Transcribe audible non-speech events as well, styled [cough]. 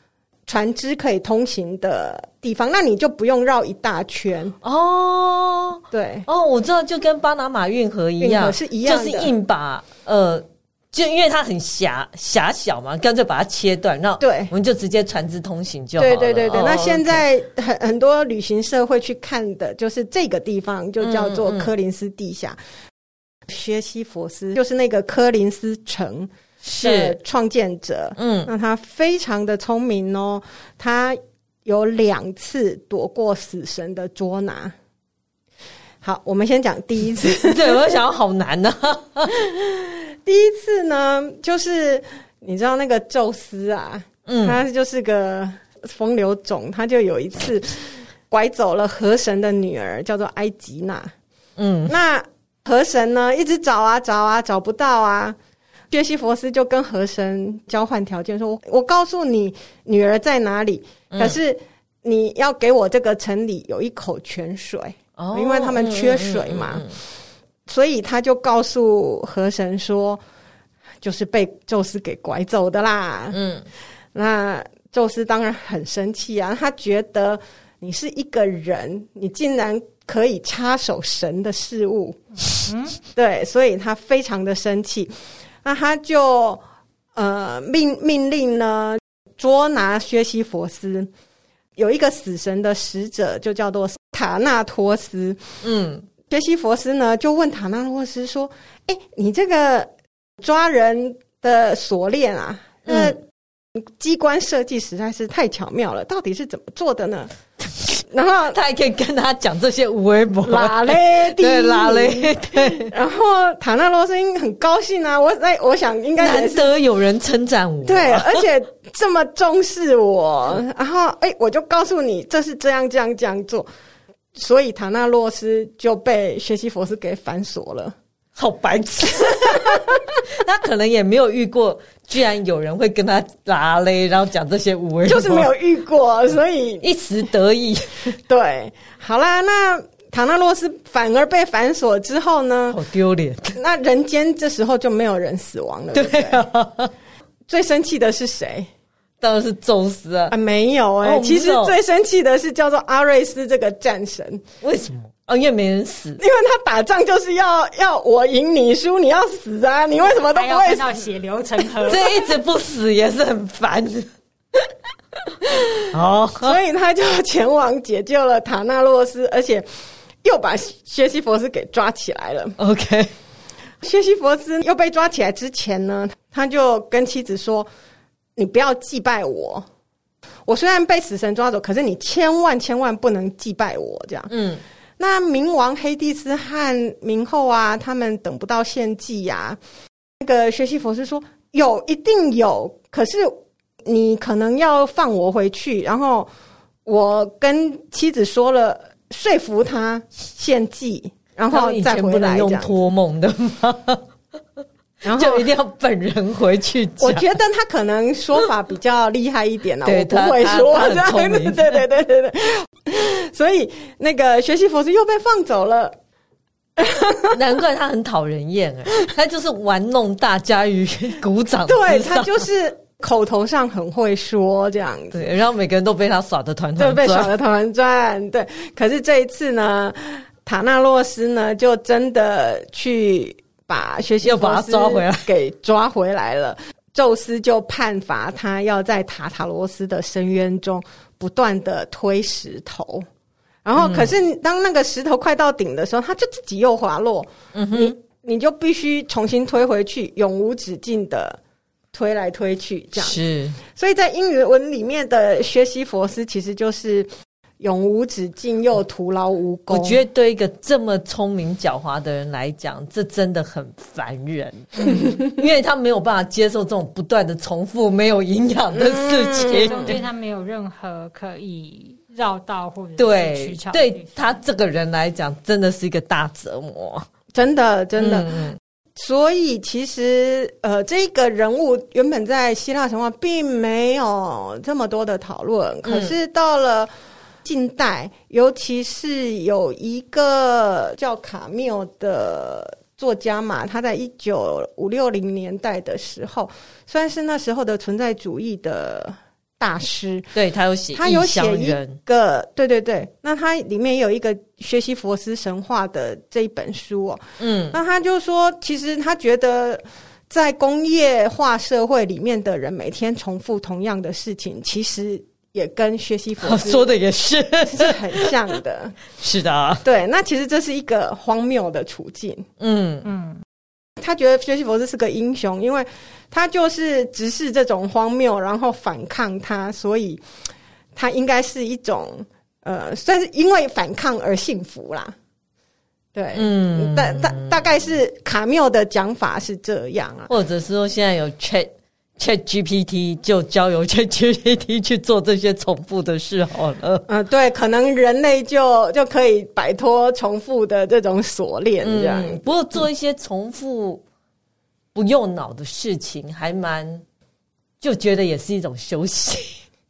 船只可以通行的地方，那你就不用绕一大圈。哦对，哦，我知道，就跟巴拿马运河一运样，河是一样就的是硬把呃，就因为它很狭狭小嘛，干脆把它切断，那对我们就直接船只通行就好了。对对对对。哦那现在很很多旅行社会去看的就是这个地方，就叫做嗯嗯科林斯地峡。薛西佛斯就是那个科林斯城，的是创建者。嗯那他非常的聪明哦，他有两次躲过死神的捉拿。好，我们先讲第一次。 [laughs] 对，我想好难呢、啊。第一次呢，就是你知道那个宙斯啊， [laughs] 嗯，他就是个风流种，他就有一次拐走了河神的女儿，叫做埃吉娜。嗯，那河神呢，一直找啊找啊，找不到啊。薛西佛斯就跟河神交换条件，说我：“我告诉你女儿在哪里，嗯可是你要给我这个城里有一口泉水。哦因为他们缺水嘛嗯嗯嗯嗯所以他就告诉河神说：“就是被宙斯给拐走的啦。嗯，那宙斯当然很生气啊，他觉得你是一个人，你竟然可以插手神的事物，嗯 [laughs] 对，所以他非常的生气。那他就呃命命令呢捉拿薛西佛斯，有一个死神的使者就叫做塔纳托斯。嗯，薛西佛斯呢就问塔纳洛斯说：“哎，你这个抓人的锁链啊，嗯那、机关设计实在是太巧妙了，到底是怎么做的 [laughs] 呢？”然后他还可以跟他讲这些无微博，拉嘞， [laughs] 对拉嘞，，对， [laughs] 然后塔纳洛斯应该很高兴啊，我在我想应该也难是。得有人称赞我， [laughs] 对，而且这么重视 [laughs] 我，然后哎，我就告诉你，这是这样这样这样做，所以塔纳洛斯就被薛西佛斯给反锁了。好白 [laughs] 痴。他可能也没有遇过，居然有人会跟他拉嘞，然后讲这些 [laughs] 无微博，就是没有遇过，所以一时得意， [laughs] 对，好啦，那唐纳洛斯反而被反锁之后呢，好丢脸。那人间这时候就没有人死亡了，对不对对？啊，最生气的是谁当然是宙斯啊啊？，没有哎、哦其实没有最生气的是叫做阿瑞斯这个战神，为什么？哦，因为没人 [laughs] 死因为他打仗就是要要我赢你输，你要死啊！你为什么都还不要会看死？到血流成河。 [laughs] 所以一直不死也是 [laughs] 很烦。哦，所以他就前往解救了塔纳洛斯，而且又把薛西佛斯给抓起来了。 OK，薛西佛斯又被抓起来之前呢，他就跟妻子说：“你不要祭拜我，我虽然被死神抓走，可是你千万千万不能祭拜我。”这样，嗯，那冥王黑帝斯和冥后啊，他们等不到献祭呀、那个薛西佛斯说：“有，一定有，可是你可能要放我回去。”然后我跟妻子说了，说服他献祭，然他后们以再前回不来能这用样。托梦的吗？然后就一定要本人回去讲。我觉得他可能说法比较厉害一点啦，啊 [laughs] 对我不他会他说他很这样聪子，明 [laughs] 对对对对对。所以那个学习佛是又被放走了， [laughs] 难怪他很讨人厌哎，他就是玩弄大家于鼓掌之对上他就是口头上很会说这样子，对，然后每个人都被他耍的团就团被转耍。的团团转。对，可是这一次呢，塔纳洛斯呢就真的去把学习又把他抓回来，给抓回来了。宙斯就判罚他要在塔塔罗斯的深渊中不断的推石头。然嗯后，可是当那个石头快到顶的时候，他就自己又滑落，嗯你你就必须重新推回去，永无止境的推来推去，这样子是所以在英语文里面的学习佛斯其实就是永无止境又徒劳无功。我觉得对一个这么聪明狡猾的人来讲，这真的很烦人，因为他没有办法接受这种不断的重复、没有营养的事所以情。中嗯间他没有任何可以绕道或者是取对巧，的对地方他这个人来讲，真的是一个大折磨，真的真的，嗯所以其实呃，这个人物原本在希腊神话并没有这么多的讨论，可是到了。近代，尤其是有一个叫卡缪的作家嘛，他在一九五六零年代的时候，算是那时候的存在主义的大师。对他有写他有异乡写一人，个，对对对，那它里面有一个学习佛斯神话的这一本书哦，嗯那他就说，其实他觉得。在工业化社会里面的人，每天重复同样的事情，其实也跟学习佛斯 [laughs] 哦说的也是，是很像的。是的啊，对，那其实这是一个荒谬的处境。嗯，嗯，他觉得学习佛斯是个英雄，因为他就是直视这种荒谬，然后反抗他，所以嘖他应该是一种呃，算是因为反抗而幸福啦。对，嗯大大大概是卡缪的讲法是这样啊。或者是说现在有 Chat Chat GPT，就交由 [laughs] Chat GPT 去做这些重复的事好了。嗯、对，可能人类就就可以摆脱重复的这种锁链，这样、嗯，不过做一些重复不用脑的事情，还蛮就觉得也是一种休息。